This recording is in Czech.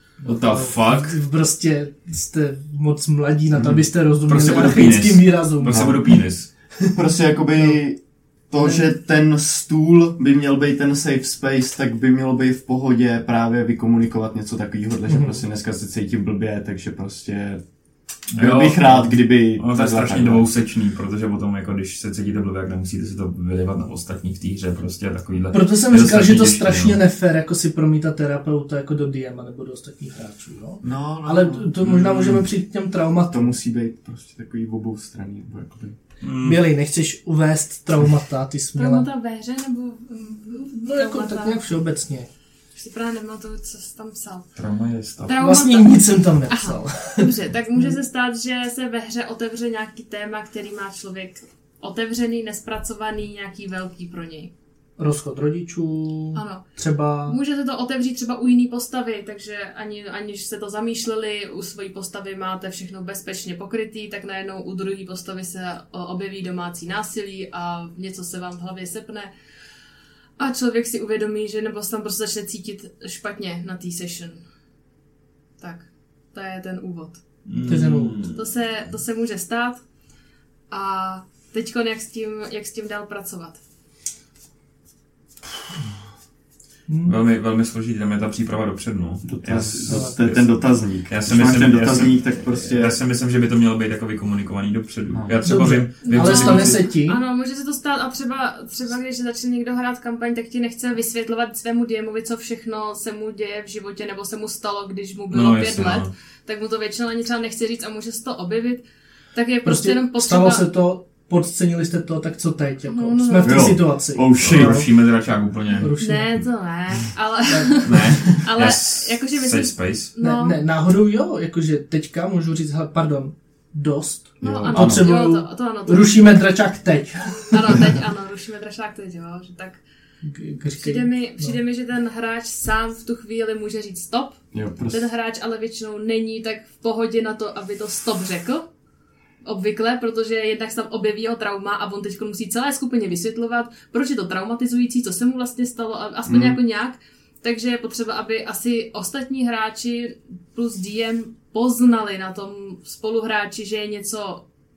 What the fuck? prostě jste moc mladí na to, abyste rozuměli Prostě budu archaickým výrazům. Prostě budu penis. Prostě jakoby to, že ten stůl by měl být ten safe space, tak by mělo být v pohodě právě vykomunikovat něco takového, že Mhm. prostě dneska se cítím blbě, takže prostě Jo. byl bych rád, kdyby... Ono to je strašně dvousečný, protože potom, jako když se cítíte blbě, jak nemusíte si to vylivat na ostatní v té hře, prostě a takovýhle. Proto jsem Je to říkal, že to strašně těžké, strašně no. nefér, jako si promítat terapeuta jako do DM nebo do ostatních hráčů. No? No, no, Ale to, to možná mm, můžeme přijít k těm traumatům. To musí být prostě takový v obou straně. Nebo jakoby... Mm. Bělej, nechceš uvést traumata, ty jsi měla... Traumata ve hře nebo... No jako tak nějak všeobecně. Si právě nematuju, co jsi tam psal. Trauma je stav. Traumata. Vlastně nic jsem tam nepsal. Dobře, tak může se stát, že se ve hře otevře nějaký téma, který má člověk otevřený, nespracovaný, nějaký velký pro něj. Rozchod rodičů, Ano. třeba... Může se to otevřít třeba u jiný postavy, takže ani, aniž se to zamýšleli, u svojí postavy máte všechno bezpečně pokrytý, tak najednou u druhé postavy se objeví domácí násilí a něco se vám v hlavě sepne. A člověk si uvědomí, že nebo se tam prostě začne cítit špatně na té session. Tak, to je ten úvod. Úvod. To se, to se může stát a teď jak s tím, jak s tím dál pracovat. Hm. Velmi, velmi složitý, tam je ta příprava dopředu. no. Dotaz, Já- to je ten dotazník. Já si Když myslím- ten já si- dotazník, tak prostě... Já si myslím, že by to mělo být jako vykomunikovaný dopředu. No. Já třeba Dobře, vím, vím ale stane se ti, Ano, může se to stát a třeba, třeba když začne někdo hrát kampaň, tak ti nechce vysvětlovat svému DMovi, co všechno se mu děje v životě nebo se mu stalo, když mu bylo No, pět jasně, let, no. tak mu to většinou ani třeba nechce říct a může se to objevit. Tak je prostě, prostě jenom potřeba... stalo se to, podcenili jste to, tak co teď? Jako? No, no, Jsme v té situaci. Oh shit. Rušíme dračák úplně. Rušíme. Ne, to ne, ale, Ne, ale já jakože safe myslím... space. No, Ne, ne, náhodou jo, jakože teďka můžu říct, hele, pardon, dost. no Jo, ano, potřebuju- jo, to, to ano, to, Rušíme dračák teď. ano, teď ano, rušíme drašák teď, jo, že tak přijde mi, přijde mi, že ten hráč sám v tu chvíli může říct stop, Jo, prostě. Ten hráč ale většinou není tak v pohodě na to, aby to stop řekl. Obvykle, protože jednak se tam objeví jeho trauma a on teď musí celé skupině vysvětlovat, proč je to traumatizující, co se mu vlastně stalo, a- aspoň Mm. jako nějak. Takže je potřeba, aby asi ostatní hráči plus DM poznali na tom spoluhráči, že je něco